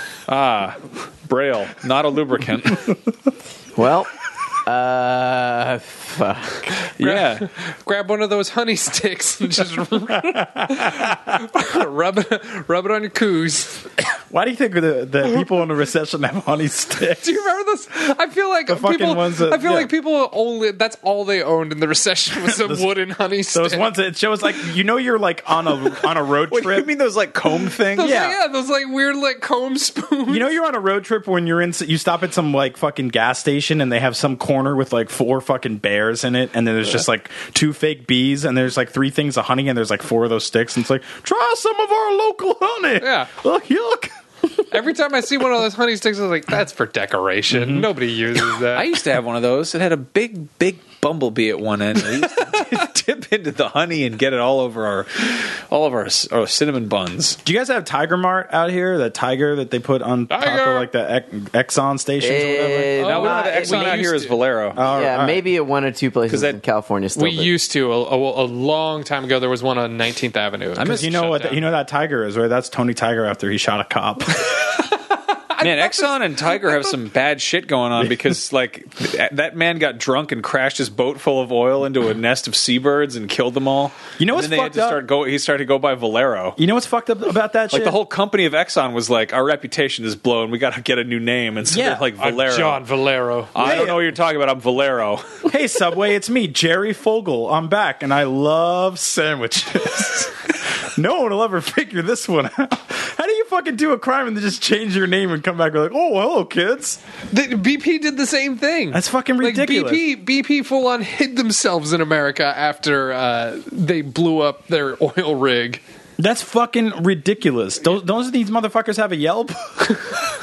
Braille, not a lubricant. Well, uh, fuck. yeah, Grab one of those honey sticks and just rub it, rub it on your coos. Why do you think the, the people in the recession have honey sticks? Do you remember this? I feel like fucking people. ones that- I feel yeah. like people only. That's all they owned in the recession was a wooden honey stick. Those ones that shows like you know you're like on a on a road Wait, you trip. mean those like comb things? Those, yeah. yeah, those like weird like comb spoons. You know you're on a road trip when you're in. You stop at some like fucking gas station and they have some corner with like four fucking bears in it, and then there's just like two fake bees, and there's like three things of honey, and there's like four of those sticks, and it's like try some of our local honey. Yeah. look, yuck. Every time I see one of those honey sticks, I was like, "That's for decoration. Mm-hmm. Nobody uses that." I used to have one of those. It had a big, big bumblebee at one end. I used to dip into the honey and get it all over our all of our, our cinnamon buns. Do you guys have Tiger Mart out here? That tiger that they put on top Tiger! of like the Ex- Exxon stations or whatever. Eh, Oh, Now we nah, don't have the it- we Exxon out used here is to. Valero. All yeah, right. maybe at one or two places 'Cause that- in California still. we but- used to a, a, a long time ago. There was one on 19th Avenue. miss- Because you know Shut what? down. you know that tiger is right. That's Tony Tiger after he shot a cop. I Man, thought that- Exxon and Tiger have some bad shit going on because, like, th- that man got drunk and crashed his boat full of oil into a nest of seabirds and killed them all. You know And what's then they had fucked to up? start go. He started to go by Valero. You know what's fucked up about that shit? Like the whole company of Exxon was like, our reputation is blown. We got to get a new name, and so Yeah. they're like I'm Valero. John Valero. I Yeah. don't know what you're talking about. I'm Valero. hey Subway, it's me, Jerry Fogle. I'm back, and I love sandwiches. no one will ever figure this one out. How do you fucking do a crime and then just change your name and come back and be like, oh, hello, kids? The, BP did the same thing. That's fucking ridiculous. Like BP, BP full on hid themselves in America after uh, they blew up their oil rig. That's fucking ridiculous. Don't, don't these motherfuckers have a Yelp?